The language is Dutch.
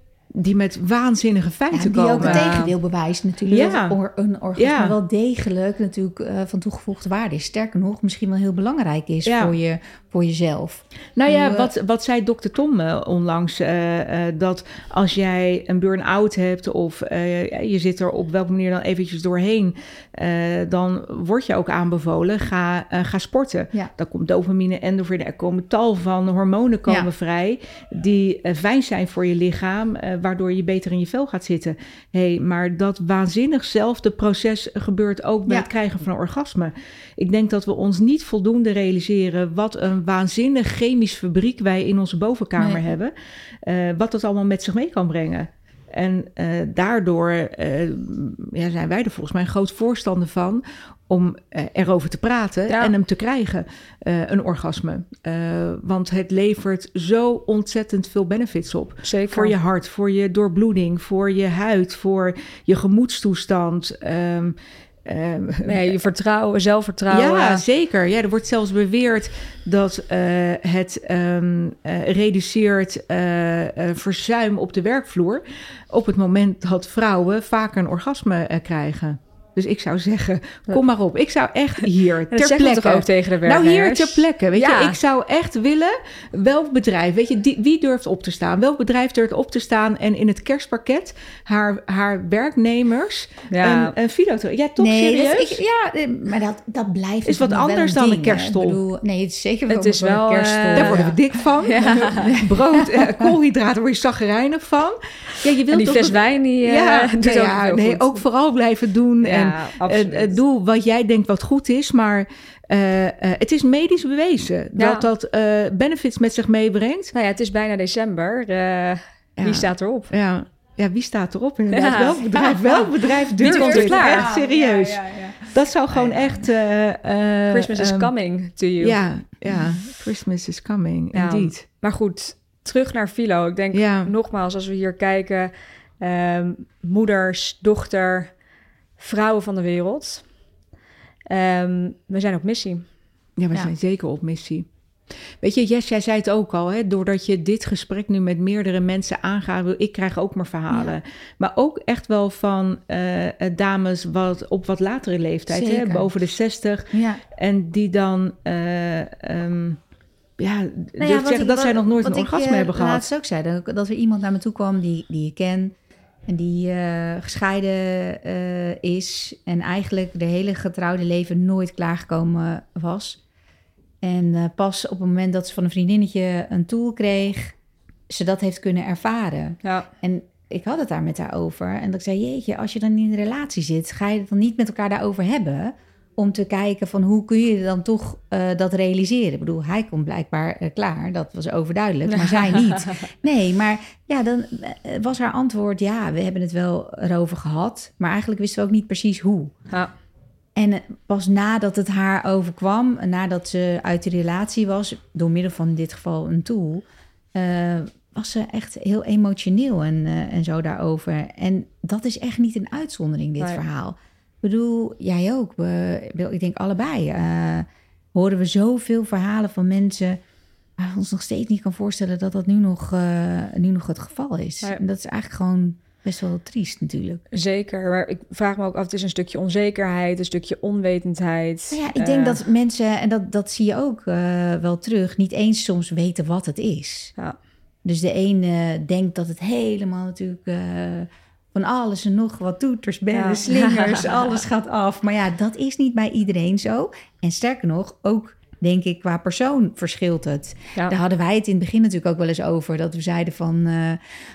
die met waanzinnige Ja, feiten die komen. ook het tegendeel bewijst natuurlijk. Ja. Dat or- een orgasme Ja. wel degelijk natuurlijk eh, van toegevoegde waarde is. Sterker nog, misschien wel heel belangrijk is Ja. voor, je, voor jezelf. Nou ja, Hoe, wat, wat zei dokter Tom eh, onlangs? eh, eh, dat als jij een burn-out hebt of eh, ja, je zit er op welke manier dan eventjes doorheen, eh, dan word je ook aanbevolen, ga, eh, ga sporten. Ja. Dan komt dopamine, endorfine, er komen tal van hormonen komen Ja. vrij die eh, fijn zijn voor je lichaam, eh, waardoor je beter in je vel gaat zitten. hey, maar dat waanzinnigzelfde proces gebeurt ook bij Ja. het krijgen van een orgasme. Ik denk dat we ons niet voldoende realiseren wat een waanzinnig chemisch fabriek wij in onze bovenkamer Nee. hebben. eh, wat dat allemaal met zich mee kan brengen. En eh, daardoor eh, ja, zijn wij er volgens mij een groot voorstander van om eh, erover te praten Ja. en hem te krijgen, een orgasme. Want het levert zo ontzettend veel benefits op. Zeker. Voor je hart, voor je doorbloeding, voor je huid, voor je gemoedstoestand. ehm, ehm, Nee, je vertrouwen, zelfvertrouwen. ja, zeker. Ja, er wordt zelfs beweerd dat eh, het eh, reduceert eh, verzuim op de werkvloer op het moment dat vrouwen vaker een orgasme krijgen. Dus ik zou zeggen, kom maar op. Ik zou echt hier En dat ter we plekke. toch ook tegen de nou, werknemers? hier ter plekke. Weet Ja. je, ik zou echt willen, welk bedrijf, weet je, die, wie durft op te staan? Welk bedrijf durft op te staan en in het kerstpakket haar, haar werknemers Ja. een, een video te... Ja, toch nee, dat- serieus? ik- ja, eh, maar dat, dat blijft Is wat anders dan een ding, kerststol. Bedoel, nee, het is zeker wel Het is wel, een kerststol. eh, Daar worden we dik van. Brood, eh, koolhydraten word je zagrijnig van. Ja, je En wilt die toch fles dat- wijn, die eh, ja, doet nee, ook ja, veel nee, goed. ook vooral blijven doen. en Ja, eh, eh, doe wat jij denkt wat goed is. Maar eh, het is medisch bewezen Ja. dat dat benefits met zich meebrengt. Nou ja, het is bijna december. Ja. Wie staat erop? Ja. ja, wie staat erop inderdaad? Welk bedrijf, welk bedrijf er dit? klaar? Echt serieus. Dat zou gewoon echt... Christmas is ehm, coming to you. Ja, ja, Christmas is coming, indeed. Maar goed, terug naar Philo. Ik denk nogmaals, als we hier kijken... ehm, moeders, dochter, vrouwen van de wereld. Ehm, we zijn op missie. Ja, we Ja. zijn zeker op missie. Weet je, Jess, jij zei het ook al, hè? doordat je dit gesprek nu met meerdere mensen aangaat, wil- ik krijg ook maar verhalen. Maar ook echt wel van eh, eh, dames wat, op wat latere leeftijd, hè? Boven de 60, Ja. en die dan, eh, ehm, ja, Nou ja, zeggen ik- dat zij nog nooit een orgasme hebben gehad. laatst ook zei, dat, dat er iemand naar me toe kwam die, die ik ken... en die eh, gescheiden eh, is... en eigenlijk de hele getrouwde leven nooit klaargekomen was. En eh, pas op het moment dat ze van een vriendinnetje een tool kreeg... ze dat heeft kunnen ervaren. Ja, En ik had het daar met haar over. En dat ik zei, jeetje, als je dan in een relatie zit... ga je het dan niet met elkaar daarover hebben... om te kijken van hoe kun je dan toch eh, dat realiseren. Ik bedoel, hij komt blijkbaar eh, klaar. Dat was overduidelijk, maar zij niet. Nee, maar ja, dan eh, was haar antwoord... ja, we hebben het wel erover gehad... maar eigenlijk wisten we ook niet precies hoe. ja. En pas nadat het haar overkwam, nadat ze uit de relatie was, door middel van in dit geval een tool, was ze echt heel emotioneel en, en zo daarover. En dat is echt niet een uitzondering, dit Nee. verhaal. Bedoel, jij ook. We, ik denk allebei. eh, horen we zoveel verhalen van mensen waar we ons nog steeds niet kan voorstellen dat dat nu nog, eh, nu nog het geval is. En dat is eigenlijk gewoon best wel triest natuurlijk. Zeker. Maar ik vraag me ook af, het is een stukje onzekerheid, een stukje onwetendheid. Nou ja, ik denk Eh, dat mensen, en dat, dat zie je ook wel terug, niet eens soms weten wat het is. Ja. Dus de ene denkt dat het helemaal natuurlijk van alles en nog wat toeters, bellen, Ja. slingers, alles gaat af. Maar ja, dat is niet bij iedereen zo. En sterker nog, ook denk ik qua persoon verschilt het. Ja. Daar hadden wij het in het begin natuurlijk ook wel eens over. Dat we zeiden van, eh,